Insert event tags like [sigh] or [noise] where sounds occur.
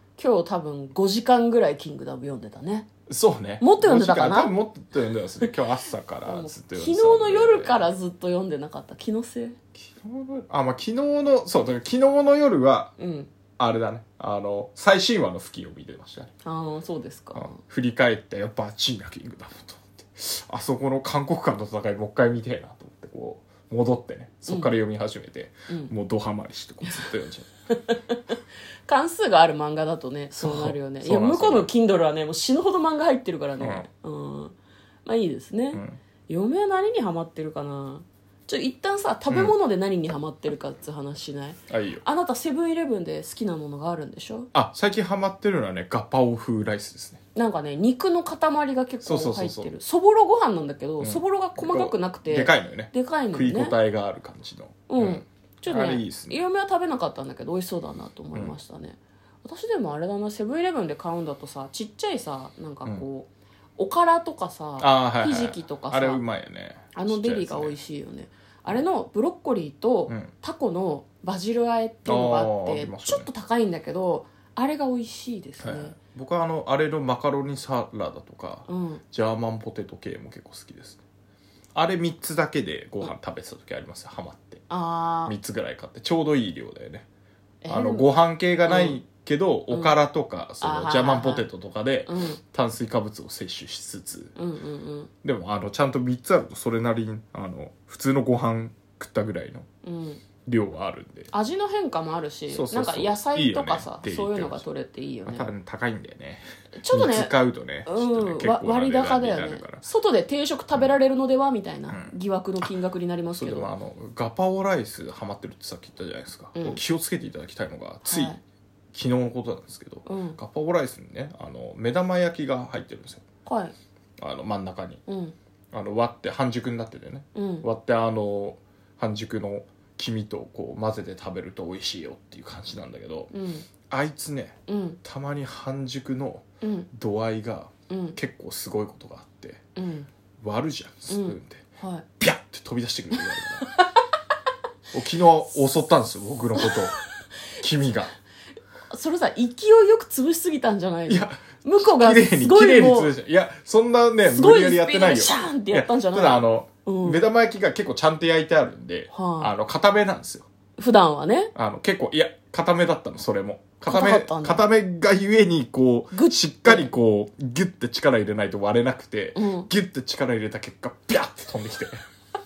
今日多分5時間ぐらい「キングダム」読んでたねそうねもっと読んでたかなもし多分もっと読んでますね今日朝からずっと昨読ん日でたんでの夜からずっと読んでなかった気のせい昨日のあまあ昨日のそうだから昨日の夜はうんあれだねあの最新話の吹きを見てましたねああそうですか振り返ってやっぱあっちいなキングダムと思ってあそこの韓国間の戦いもう一回見てえなと思ってこう戻ってねそこから読み始めて、うんもうドハマりしてこうずっと読んじゃう関数がある漫画だとねそうなるよねいそうやそうな向んですこようの Kindle はねもう死ぬほど漫画入ってるからねうん、まあいいですね、ん嫁は何にハマってるかなちょ一旦さ食べ物で何にハマってるかっつう話しない、あいいよあなたセブンイレブンで好きなものがあるんでしょあ最近ハマってるのはねガパオ風ライスですねなんかね肉の塊が結構そうそうそ入うっそうてるそぼろご飯なんだけど、んそぼろが細かくなくてでかいのよねでかいの食いね応えがある感じのうん、うんちょっとあねれいいっすね嫁は食べなかったんだけど美味しそうだなと思いましたね、私でもあれだなセブンイレブンで買うんだとさちっちゃいさなんかこう、おからとかさあーはいはいひじきとかさあれうまいよねあのベリーが美味いしいよねあれのブロッコリーとうんタコのバジル和えっていうのがあっあーて、ありますちねょっと高いんだけどあれが美味しいですね、はい、僕はあのあれのマカロニサラダとか、うんジャーマンポテト系も結構好きですねあれ3つだけでご飯食べてた時ありますよハマってああ3つぐらい買ってちょうどいい量だよねえーあのご飯系がないけど、うんおからとかそあーのジャーマンポテトとかでうんうん炭水化物を摂取しつつうんうんでもあのちゃんと3つあるとそれなりにあの普通のご飯食ったぐらいのうん量はあるんで、味の変化もあるしそうそうそなうんか野菜とかさいいよねそういうのが取れていいよまあ、ね多分高いんだよねちょっとね3つ買うとね,、ちょっとねうん、結わ構な割高だよ値段ねになるから外で定食食べられるのではみたいなう疑惑の金額になりますそけれでど、もあのガパオライスハマってるってさっき言ったじゃないですか、うん気をつけていただきたいのがつい、はい昨日のことなんですけど、うんガパオライスにねあの目玉焼きが入ってるんですよはいあの真ん中にうんあの割って半熟になっててねうん割ってあの半熟の黄身とこう混ぜて食べると美味しいよっていう感じなんだけどうんあいつねうんたまに半熟のうん度合いがうん結構すごいことがあってうん割るじゃんスプーンで、はいピャッて飛び出してくる時があるから [laughs] 昨日襲ったんですよ僕のこ [laughs] とを君がそれさ勢いよく潰しすぎたんじゃないいのや向こうが綺麗にすご綺い麗にも潰うれちゃういやそんなねす無ごい理やりやスっピてードないでよシャーンってやったんじゃないやただあの、うん目玉焼きが結構ちゃんと焼いてあるんで、はいあの固めなんですよ普段はねあの結構いや固めだったのそれも固め硬かったんだ固めがゆえにこグッうてしっかりこうギュッて力入れないと割れなくて、うんギュッて力入れた結果ピャッて飛んできて